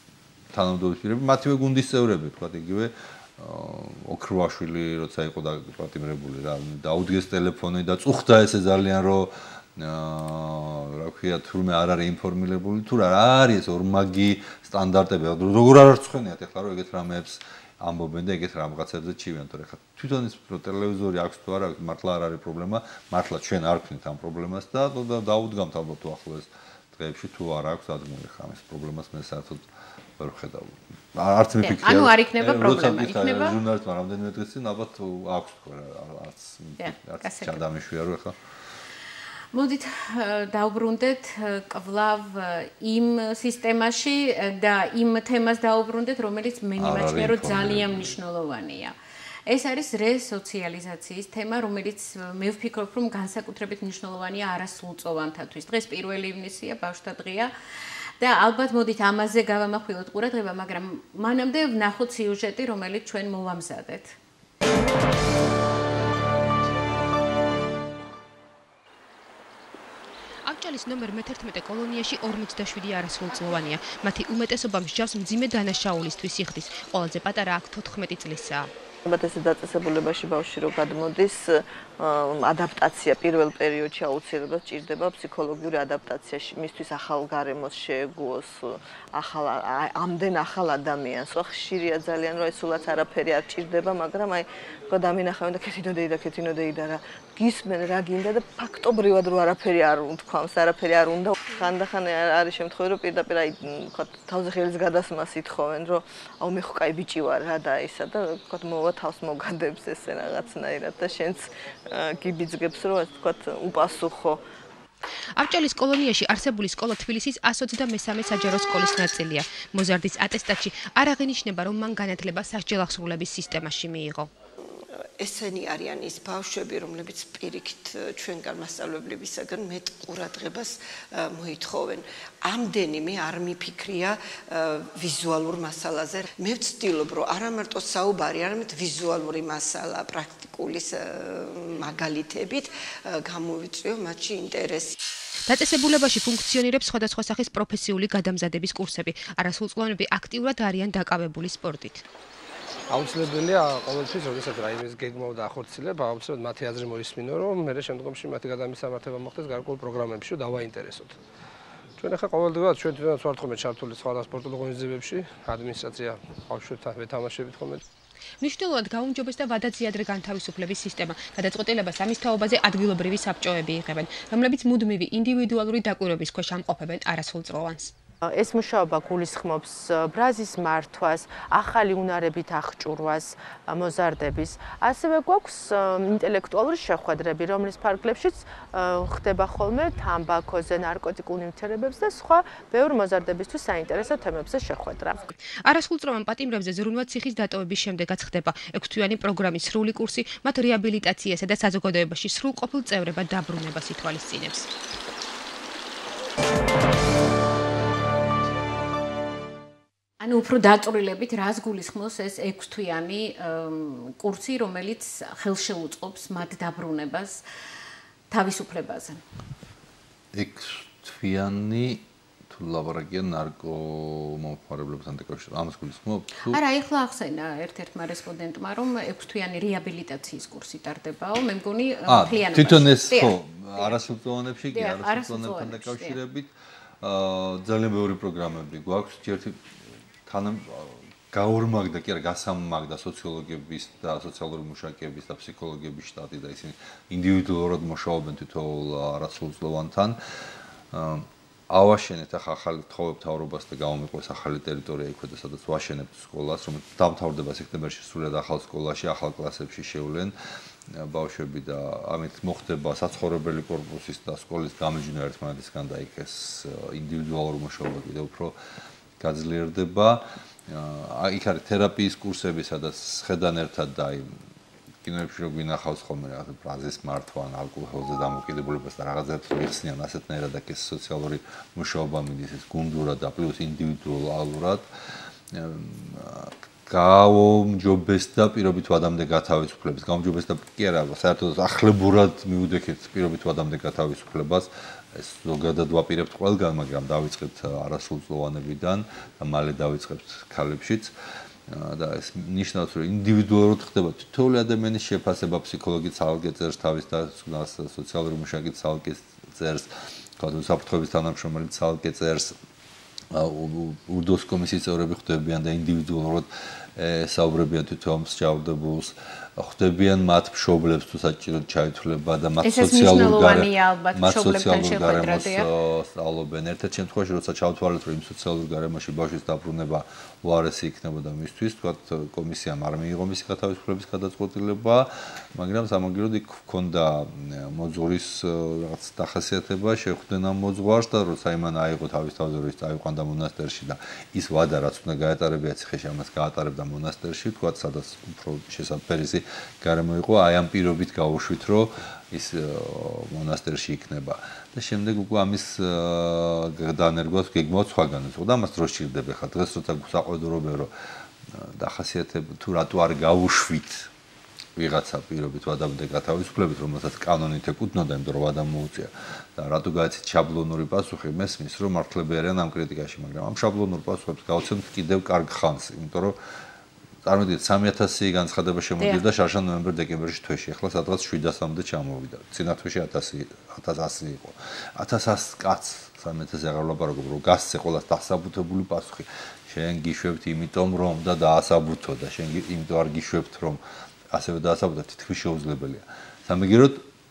თანამდებობის პირები მათივე გუნდის წევრები თქვა იგივე ოქროაშვილი როცა იყო და პატიმრებული რა დაუდგეს ტელეფონი და წუხდა ესე ძალიან რომ რა ქვია თურმე არ არის ინფორმირებული. თუ რა არის ეს ორმაგი სტანდარტები? როგორ არ არცხენიათ ახლა რომ ეგეთ რამეებს ამბობენ და ეგეთ რაღაცებზე ჩივიან? თორე ხა თვითონ ის ტელევიზორი აქვს თუ არა მართლა არ არის პრობლემა. მართლა ჩვენ არ ვქნით ამ პრობლემას და დაუდგამთ ალბათ თუ ახლოს დღეებში თუ არ აქვს ადგილი ხა ეს პრობლემას მე საერთოდ ვერ ხედავ არც მიფიქრე ანუ არ იქნება პრობლემა იქნება? ჟურნალისტმა რამდენიმე დღეს წინ ალბათ აქვს თქო რა არც არც ჩადამიშვია რომ ხა მოდით დაუბრუნდეთ კლავ იმ სისტემაში და იმ თემას დაუბრუნდეთ, რომელიც მე მიმაჩნია, რომ ძალიან მნიშვნელოვანია. ეს არის რესოციალიზაციის თემა, რომელიც მე ვფიქრობ, რომ განსაკუთრებით მნიშვნელოვანია არასრულწლოვანთათვის. დღეს 1 ივნისია, ბავშვთა დღეა. და ალბათ მოდით ამაზე გავამახვილოთ ყურადღება, მაგრამ მანამდე ვნახოთ სიუჟეტი, რომელიც ჩვენ მოვამზადეთ. აკჭალის ნომერ 11 კოლონიაში 47 არასრულწლოვანია. მათი უმეტესობა მსჯავს მძიმე დანაშაულისთვის იხდის. ყველაზე პატარა აქ 14 წლისაა. ალბათ ესე დაწესებულებაში ბავშვი რო გადმოდის ადაპტაცია პირველ პერიოდში აუცილებლად ჭირდება ფსიქოლოგიური ადაპტაცია მისთვის ახალ გარემოს შეეგუოს ახალ ამდენ ახალ ადამიანს ხო ხშირია ძალიან რომ ესულაც არაფერი არ ჭირდება მაგრამ აი ხო დამინახავენ და ქეთინო დეი და ქეთინო დეი და რა გისმენ რა გინდა და ფაქტობრივად რომ არაფერი არ უთქვამს, არაფერი არ უნდა. ხანდახან არის შემთხვევა რომ პირდაპირ აი თქვა თავზე ხელის გადასმას ითხოვენ, რომ აუ მე ხო კაი ბიჭი ვარ რა და ისა და თქვა მოვა თავს მოგადებს ესე რაღაცნაირად და შენც გიბიძგებს რომ ასე თქვა უპასუხო. ავჭალის კოლონიაში არსებული სკოლა თბილისის 123 საჯარო სკოლის ნაწილია. მოზარდის ატესტატში არ აღინიშნება, რომ მან განათლება სასჯელახსრულების სისტემაში მიიღო. ესენი არიან ის ბავშვები, რომლებიც პირიქით ჩვენგან მასწავლებლებისაგან მეტ ყურადღებას მოითხოვენ. ამდენიმე არ მიფიქრია ვიზუალურ მასალაზე. მე ვცდილობ, რომ არა მარტო საუბარი, არამედ ვიზუალური მასალა პრაქტიკულის მაგალითებით გამოვიწვიო მათში ინტერესი. დაწესებულებაში ფუნქციონირებს სხვადასხვა სახის პროფესიული გადამზადების კურსები. არასრულწლოვანები აქტიურად არიან დაკავებული სპორტით. აუცილებელია ყოველთვის, როდესაც რაიმეს გეგმავ და ახორციელებ, აუცილებლად მათი აზრი მოისმინო, რომ მე შემდგომში მათი გადამისამართება მოხდეს გარკვეულ პროგრამებში, რომ დავაინტერესოთ. ჩვენ ახლა ყოველდღიურად ჩვენ თვითონაც ვართ ხოლმე ჩართული სხვა სპორტულ ღონისძიებებში, ადმინისტრაცია ბავშვებთან ვეთამაშებით ხოლმე. მნიშვნელოვნად გაუმჯობესდა ვადაციადრე განთავისუფლების სისტემა. გადაწყვეტილებას ამის თაობაზე ადგილობრივი საბჭოები იღებენ, რომლებიც მუდმივი ინდივიდუალური დაკვირვების ქვეშ ამყოფებენ არასრულწლოვანს. ეს მუშაობა გულისხმობს ბრაზის მართვას, ახალი უნარებით აღჭურვას, მოზარდების. ასევე გვაქვს ინტელექტუალური შეხვედრები, რომლის ფარგლებშიც ხდება ხოლმე თამბაქოზე, ნარკოტიკულ ნივთიერებებზე და სხვა ბევრ მოზარდებისთვის საინტერესო თემებზე შეხვედრა. არასრულწლოვან პატიმრებზე ზრუნვა ციხის დატოვების შემდეგაც ხდება ექვთვიანი პროგრამის სრული კურსი, მათ რეაბილიტაციასა და საზოგადოებაში სრულყოფილ წევრებად დაბრუნებას ითვალისწინებს. ანუ უფრო დაწვრილებით რას გულისხმობს ეს 6 თვიანი კურსი, რომელიც ხელშეუწყობს მათ დაბრუნებას თავისუფლებაზე. 6 თვიანი თუ ლაბორატორია ნარკო მომხმარებლებთან დაკავშირებით ამას გულისხმობ თუ არა ეხლა ახსენა ერთ-ერთმა რესპონდენტმა რომ 6 თვიანი რეაბილიტაციის კურსი ტარდებაო. მე მგონი ფლიანობაში თვითონ ეს ხო არასრულწლოვანებში კი არასრულწლოვანებთან დაკავშირებით აა ძალიან ბევრი პროგრამები გვაქვს. ერთი თანამ გაორმაგდა, კი არა, გასამმაგდა სოციოლოგების და სოციალური მუშაკების და ფსიქოლოგების შტატი და ისინი ინდივიდუალურად მუშაობენ თითოეულ არასრულწლოვანთან. ავაშენეთ ახ ახალ თხოვებ თავრობას და გამომიყვეს ახალი ტერიტორია იქვე სადაც ვაშენებთ სკოლას, რომელიც დამთავრდება სექტემბერში სრულად ახალ სკოლაში, ახალ კლასებში შევლენ ბავშვები და ამით მოხდება საცხოვრებელი корпуსის და სკოლის გამიჯვნა ერთმანეთისგან და იქ ეს ინდივიდუალური მუშაობა კიდევ უფრო გაძლიერდება. იქ არის თერაპიის კურსები, სადაც ხედან ერთად და აი კინოებში რო გვინახავს ხოლმე რა ბრაზის მართვა ან ალკოჰოლზე დამოკიდებულებას და რაღაცებს მიხსნიან ასეთნაირად და ეს სოციალური მუშაობა მიდის ეს გუნდურად და პლუს ინდივიდუალურად გაუმჯობესდა პირობით ვადამდე გათავისუფლებას. გაუმჯობესდა კი არა, საერთოდ ახლებურად მიუდექეთ პირობით ვადამდე გათავისუფლებას. ეს ზოგადად ვაპირებთ ყველგან, მაგრამ დავიწყებთ არასრულწლოვანებიდან და მალე დავიწყებთ ქალებშიც. და ეს ნიშნავს, რომ ინდივიდუალურად ხდება თითოეული ადამიანის შეფასება ფსიქოლოგიის ცალკე წერს თავის და სოციალური მუშაკის ცალკე წერს, თქვა საფრთხების თანამშრომელი ცალკე წერს. ურდოს კომისიის წევრები ხდებიან და ინდივიდუალურად საუბრებიან თვითონ მსჯავრდებულს. ხვდებიან მათ მშობლებს თუ საჭირო ჩაითვლება და მათ სოციალურ გარემოს მათ სოციალურ გარემოს სწავლობენ. ერთ-ერთ შემთხვევაში როცა ჩავთვალეთ რომ იმ სოციალურ გარემოში ბავშვის დაბრუნება უარესი იქნებოდა მისთვის თქვა კომისიამ არ მიიღო მისი გათავისუფლების გადაწყვეტილება მაგრამ სამაგიეროდ იქ ჰქონდა მოძღვრის რაღაც დახასიათება შეხვდნენ ამ მოძღვარს და როცა იმან აიღო თავის თავზე რომ ის წაიყვანდა მონასტერში და ის ვადა რაც უნდა გაეტარებია ციხეში ამას გაატარებდა მონასტერში თქვა სადაც უფრო შესაძფერისი გარემო იყო აი ამ პირობით გაუშვით რომ ის მონასტერში იქნება. და შემდეგ უკვე ამის დანერგვას გეგმოთ სხვაგანაც ხო და ამას დრო სჭირდება ხა. დღეს როცა საყოველთაობე რომ დახასიათებ თუ რატო არ გაუშვით ვიღაცა პირობით ვადამდე გათავისუფლებით რომელსაც კანონით ეკუთვნოდა იმ დრო ვადამ მოუწია. და რატო გაიცით შაბლონური პასუხი? მესმის რომ მართლები არიან ამ კრიტიკაში მაგრამ ამ შაბლონურ პასუხებს გავცემთ კიდევ კარგ ხანს იმიტომ რომ წარმოდიეთ 3000 განცხადება შემოდიოდა შარშან ნოემბერ-დეკემბერში თვეში. ახლა სადღაც 700-მდე ჩამოვიდა. წინა თვეში 1000 1100 იყო. 1100 კაც 3000 აღარ ვლაპარაკობ, რომ გასცე ყველა დასაბუთებული პასუხი. შენ გიშვებთ იმიტომ რომ და დაასაბუთო და შენ იმიტომ არ გიშვებთ რომ ასევე დაასაბუთო თითქმის შეუძლებელია. სამაგიეროდ